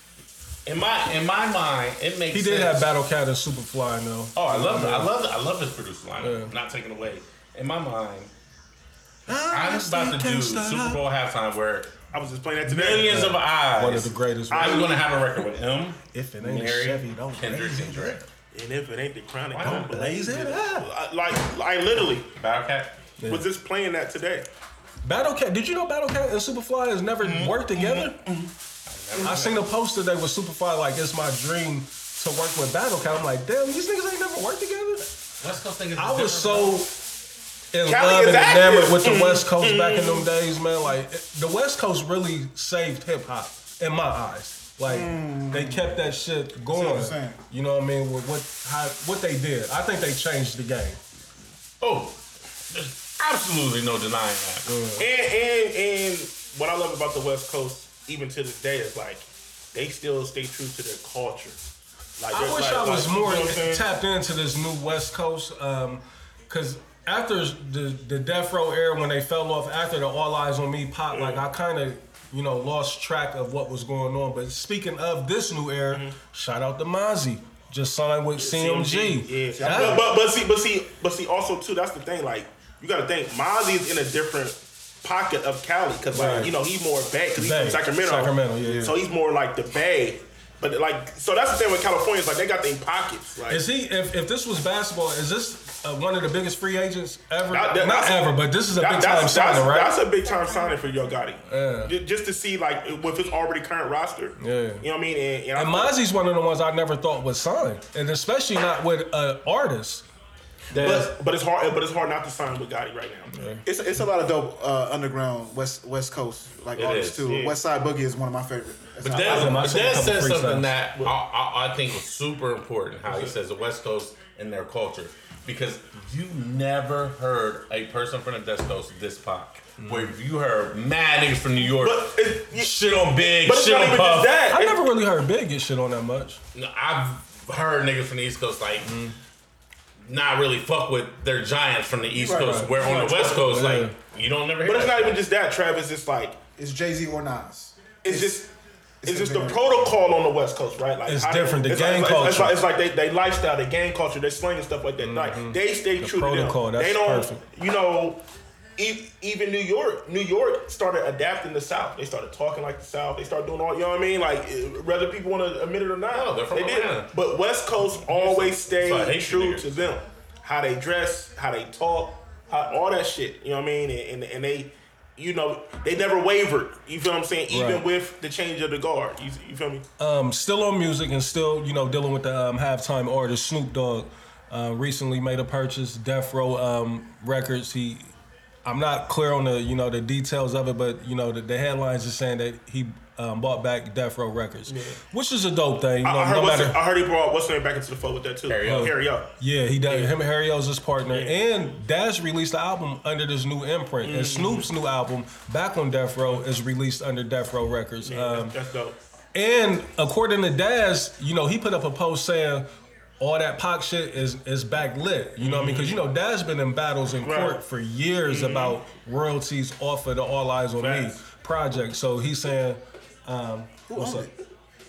In my in my mind, it makes. He did sense. have Battle Cat and Superfly though. Oh, I love I love I love his producer lineup. Yeah. Not taken away. In my mind, I'm about to do Super Bowl halftime where I was just playing that today. millions of eyes. One of the greatest. I'm gonna have a record with him, if it ain't Mary, Chevy, don't Kendrick, and Dre. And if it ain't the chronic, Why not? don't blaze it. up. I- Like, I literally Bobcat. was just playing that today. Battle Cat. Did you know Battle Cat and Superfly has never worked together? I seen a post today with Superfly like it's my dream to work with Battle Cat. I'm like, damn, these niggas ain't never worked together. West Coast thing is I different, was so in Cali love is and active. enamored with the West Coast back in them days, man. Like it- the West Coast really saved hip hop in my eyes. Like they kept that shit going. I'm saying. You know what I mean? With what how, what they did, I think they changed the game. Oh, there's absolutely no denying that. And and and what I love about the West Coast, even to this day, is like they still stay true to their culture. Like, I they're wish like- I was like, more you know what I'm saying? tapped into this new West Coast, because after the the death row era when they fell off, after the All Eyes on Me pop, like I kind of you know lost track of what was going on. But speaking of this new era, Mm-hmm. shout out to Mozzie. Just signed with CMG. Yeah, That- but, but but see, but see, but see, also too. That's the thing. Like you got to think, Mozzie's in a different pocket of Cali because like Right. you know he's more Bay because he's Bay. from Sacramento. Sacramento, yeah, yeah. So he's more like the Bay. But like, so that's the thing with Californians. Like they got their pockets. Like is he? If, if this was basketball, is this uh, one of the biggest free agents ever? That- that- Not that's- ever, but this is a That- big time that's, that's, signing, right? that's a big time signing for Yo Gotti. Ju- Just to see like with his already current roster. Yeah. You know what I mean? And, and I and feel- Mozzie's one of the ones I never thought was signed, and especially not with an artist. that- but, but it's hard. But it's hard not to sign with Gotti right now. It's, it's a lot of dope uh, underground West West Coast like It artists is, too. yeah. West Side Boogie is one of my favorite. That's But how- I- then, I- I but seen a then couple said freestyles. something that I, I, I think was super important. How he says the West Coast and their culture, because you never heard a person from the West Coast this pop. Where you heard mad niggas from New York, But it- you- shit on Big, But it's shit not on even just Puff. that. I It's- never really heard Big get shit on that much. No, I've heard niggas from the East Coast like Mm. not really fuck with their giants from the East Coast. right. Where on the West Coast, Yeah. like you don't never hear. But it's that not even just that, Travis. It's like It's Jay Z or Nas. it's just it's just the everywhere. protocol on the West Coast, right? Like It's how- different, the it's like- gang it's like- It's culture. Mm-hmm. like, it's like they, they lifestyle, their gang culture, their slang and stuff like that. Like they stay true protocol, to them. that's they don't, perfect. you know. e- Even New York, New York started adapting the South. They started talking like the South. They started doing all, you know what I mean? Like uh, whether people want to admit it or not, No, they're from they did. Atlanta. But West Coast always why I hate stayed you true niggas. to them. How they dress, how they talk, how, all that shit. You know what I mean? And, and, and they, you know, they never wavered. You feel what I'm saying? Even Right. with the change of the guard. You, you feel me? Um, still on music and still, you know, dealing with the um, halftime artist Snoop Dogg. Uh, recently made a purchase, Death Row um, Records. He, I'm not clear on the, you know, the details of it, but you know, the, the headlines are saying that he um, bought back Death Row Records, which is a dope thing. You know, I, I heard no what's matter, I heard he brought what's name back into the fold with that too. Harry O. Harry O. Yeah, he does. Him and Harry O's his partner. And Dash released the album under this new imprint. And Snoop's new album, Back on Death Row, is released under Death Row Records. Um, that's, that's dope. and according to Daz, you know, he put up a post saying all that Pac shit is is backlit. You know what I mean? Because you know, Daz been in battles in Right. court for years about royalties off of the All Eyes on Me Facts. project. So he's saying, um, what's up? owned